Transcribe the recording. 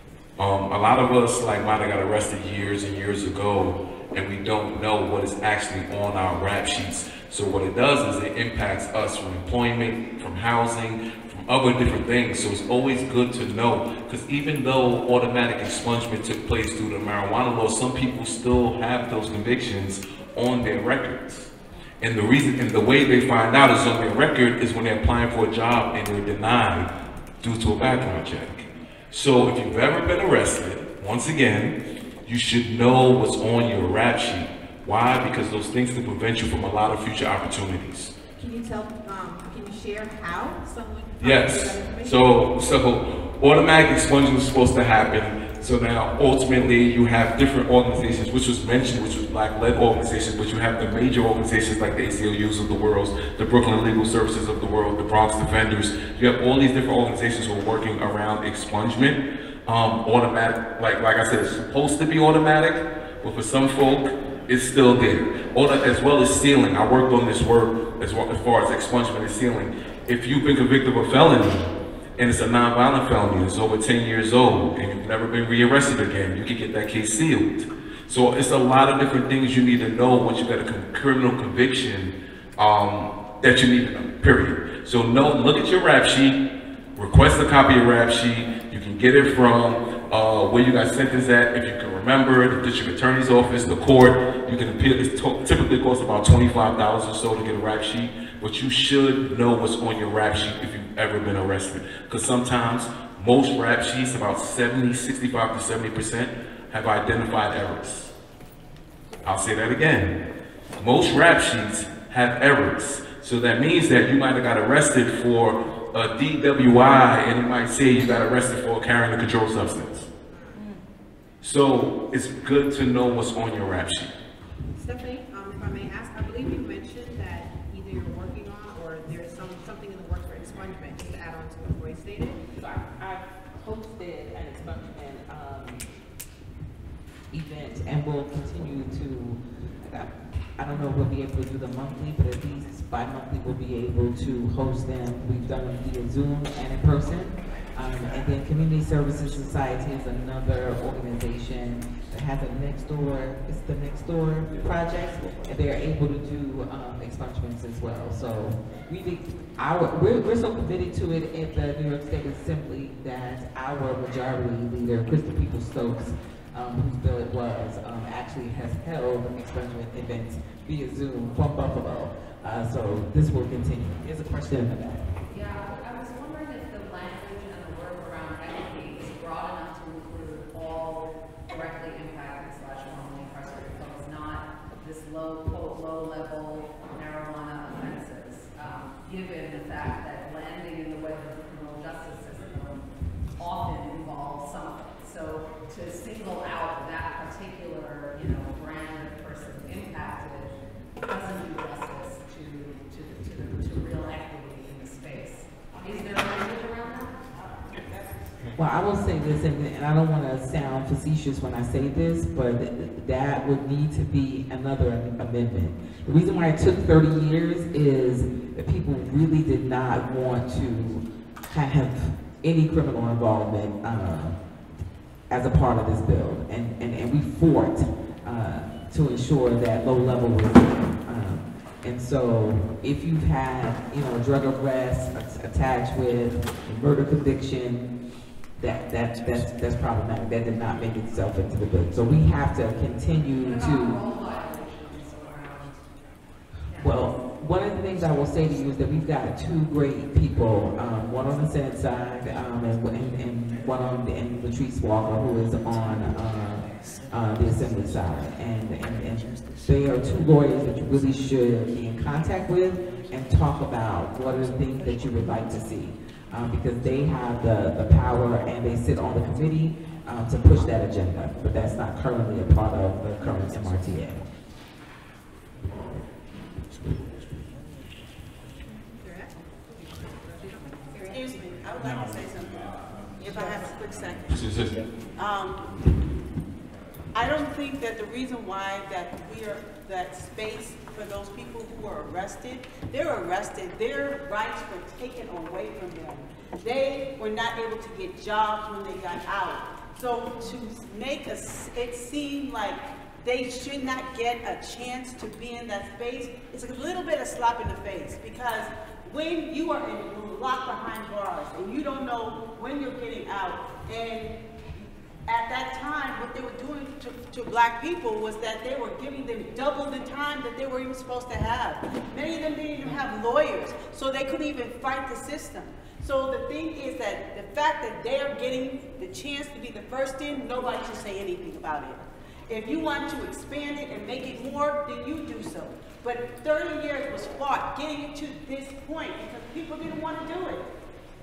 Um, a lot of us like have got arrested years and years ago, and we don't know what is actually on our rap sheets. So what it does is it impacts us from employment, from housing, from other different things. So it's always good to know, because even though automatic expungement took place due to marijuana law, some people still have those convictions on their records. And the reason, and the way they find out is on their record is when they're applying for a job and they're denied due to a background check. So if you've ever been arrested, once again, you should know what's on your rap sheet. Why? Because those things can prevent you from a lot of future opportunities. Can you tell, um, can you share how someone? Yes. So, so automatic expungement is supposed to happen. So now ultimately you have different organizations, which was mentioned, which was black-led organizations, but you have the major organizations like the ACLUs of the world, the Brooklyn Legal Services of the world, the Bronx Defenders. You have all these different organizations who are working around expungement. Um, automatic, like, like I said, it's supposed to be automatic, but for some folk, it's still there. Auto, as well as sealing. I worked on this work as, well, as far as expungement and sealing. If you've been convicted of a felony, and it's a nonviolent felony, it's over 10 years old, and you've never been rearrested again, you can get that case sealed. So it's a lot of different things you need to know once you've got a criminal conviction um, that you need to know, period. So know, look at your rap sheet, request a copy of rap sheet. You can get it from uh, where you got sentenced at, if you can remember, the district attorney's office, the court. You can appeal, it typically costs about $25 or so to get a rap sheet, but you should know what's on your rap sheet if you've ever been arrested. Because sometimes, most rap sheets, about 70, 65 to 70%, have identified errors. I'll say that again. Most rap sheets have errors. So that means that you might have got arrested for a DWI and it might say you got arrested for carrying a controlled substance. Hmm. So it's good to know what's on your rap sheet. Stefanie, um, if I may ask, I believe you mentioned that either you're working on or there's some, something in the works for expungement, just to add on to what Roy stated. So I, I hosted an expungement, um, will continue to, I- don't know if we'll be able to do them monthly, but at least bi-monthly we'll be able to host them. We've done them via Zoom and in person. Um, and then Community Services Society is another organization that has a next door, it's the next door project, and they're able to do, um, expungements as well. So we, think our, we're, we're so committed to it at the New York State Assembly that our majority leader, Crystal Peoples-Stokes, um, whose bill it was, um, actually has held expungement events via Zoom from Buffalo. Uh, so this will continue. Here's a question in the back. Yeah, I was wondering if the language and the work around equity is broad enough to include all directly impacted slash wrongly incarcerated folks, not this low, quote, low-level marijuana offenses, um, given the fact that landing in the web of the criminal justice system often involves something. So to single out that particular, you know, brand of person impacted doesn't do justice to, to, to, the- to real equity in the space. Is there language around that? Well, I will say this, and, and I don't want to sound facetious when I say this, but th- that would need to be another amendment. The reason why it took 30 years is that people really did not want to have any criminal involvement, uh, as a part of this bill. And, and, and we fought, uh, to ensure that low level was, um, and so if you've had, you know, drug arrest attached with a murder conviction, that, that, that's, that's problematic. That did not make itself into the bill. So we have to continue to. role violations around? Well, one of the things I will say to you is that we've got two great people, um, one on the Senate side, um, and, and, and one on, the and Latrice Walker, who is on, uh, uh, the Assembly side. And, and, and they are two lawyers that you really should be in contact with and talk about what are the things that you would like to see. Um, because they have the, the power and they sit on the committee, um, to push that agenda, but that's not currently a part of the current MRTA. Excuse me, I would like to say something, if I have a quick second. This is it. Um, I don't think that the reason why that we are, that space for those people who were arrested, they're arrested, their rights were taken away from them. They were not able to get jobs when they got out. So to make us, it seem like they should not get a chance to be in that space, it's a little bit of slap in the face, because when you are in, locked behind bars, and you don't know when you're getting out, and at that time, what they were doing to, to black people was that they were giving them double the time that they were even supposed to have. Many of them didn't even have lawyers, so they couldn't even fight the system. So the thing is that the fact that they are getting the chance to be the first in, nobody should say anything about it. If you want to expand it and make it more, then you do so. But 30 years was fought getting it to this point because people didn't want to do it.